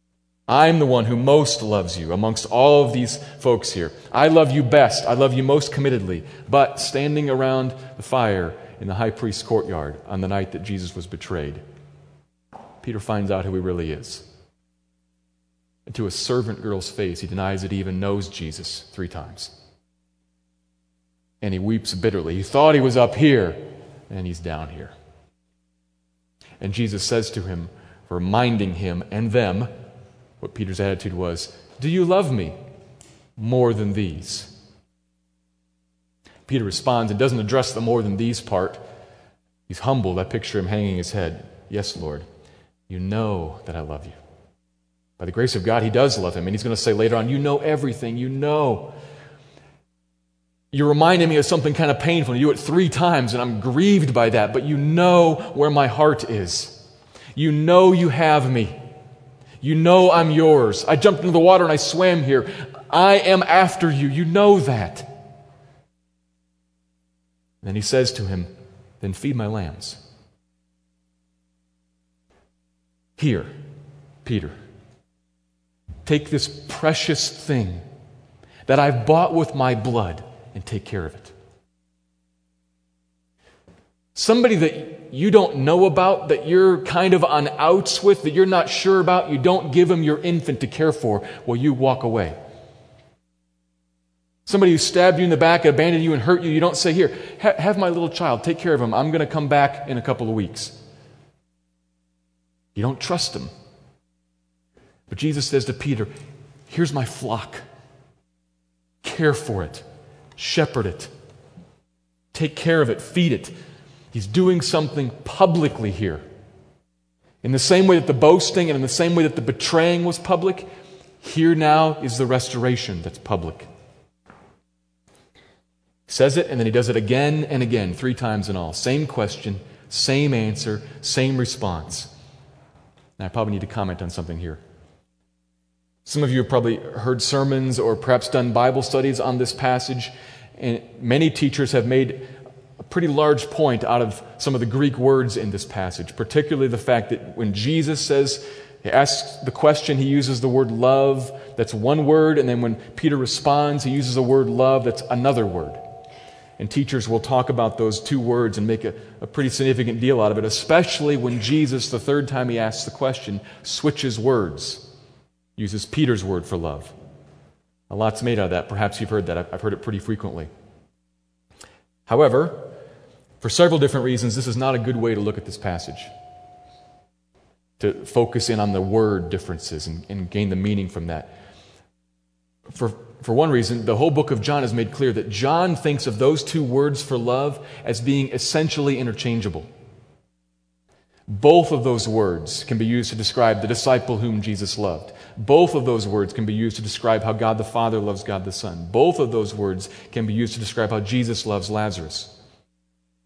I'm the one who most loves you amongst all of these folks here. I love you best. I love you most committedly. But standing around the fire in the high priest's courtyard on the night that Jesus was betrayed, Peter finds out who he really is. And to a servant girl's face, he denies that he even knows Jesus three times. And he weeps bitterly. He thought he was up here, and he's down here. And Jesus says to him, reminding him and them what Peter's attitude was Do you love me more than these? Peter responds and doesn't address the more than these part. He's humbled. I picture him hanging his head. Yes, Lord, you know that I love you. By the grace of God, he does love him. And he's going to say later on, You know everything. You know. You're reminding me of something kind of painful. You do it three times, and I'm grieved by that, but you know where my heart is. You know you have me. You know I'm yours. I jumped into the water and I swam here. I am after you. You know that. then he says to him, Then feed my lambs. Here, Peter, take this precious thing that I've bought with my blood and take care of it. Somebody that you don't know about, that you're kind of on outs with, that you're not sure about, you don't give them your infant to care for while you walk away. Somebody who stabbed you in the back, abandoned you, and hurt you, you don't say, Here, ha- have my little child, take care of him. I'm going to come back in a couple of weeks. You don't trust him. But Jesus says to Peter, Here's my flock. Care for it, shepherd it, take care of it, feed it. He's doing something publicly here. In the same way that the boasting and in the same way that the betraying was public, here now is the restoration that's public. He says it and then he does it again and again, three times in all. Same question, same answer, same response. Now, I probably need to comment on something here. Some of you have probably heard sermons or perhaps done Bible studies on this passage, and many teachers have made a pretty large point out of some of the Greek words in this passage, particularly the fact that when Jesus says, he asks the question, he uses the word love, that's one word, and then when Peter responds, he uses the word love, that's another word. And teachers will talk about those two words and make a, a pretty significant deal out of it, especially when Jesus, the third time he asks the question, switches words, uses Peter's word for love. A lot's made out of that. Perhaps you've heard that. I've heard it pretty frequently. However, for several different reasons, this is not a good way to look at this passage. To focus in on the word differences and, and gain the meaning from that. For, for one reason, the whole book of John has made clear that John thinks of those two words for love as being essentially interchangeable. Both of those words can be used to describe the disciple whom Jesus loved. Both of those words can be used to describe how God the Father loves God the Son. Both of those words can be used to describe how Jesus loves Lazarus.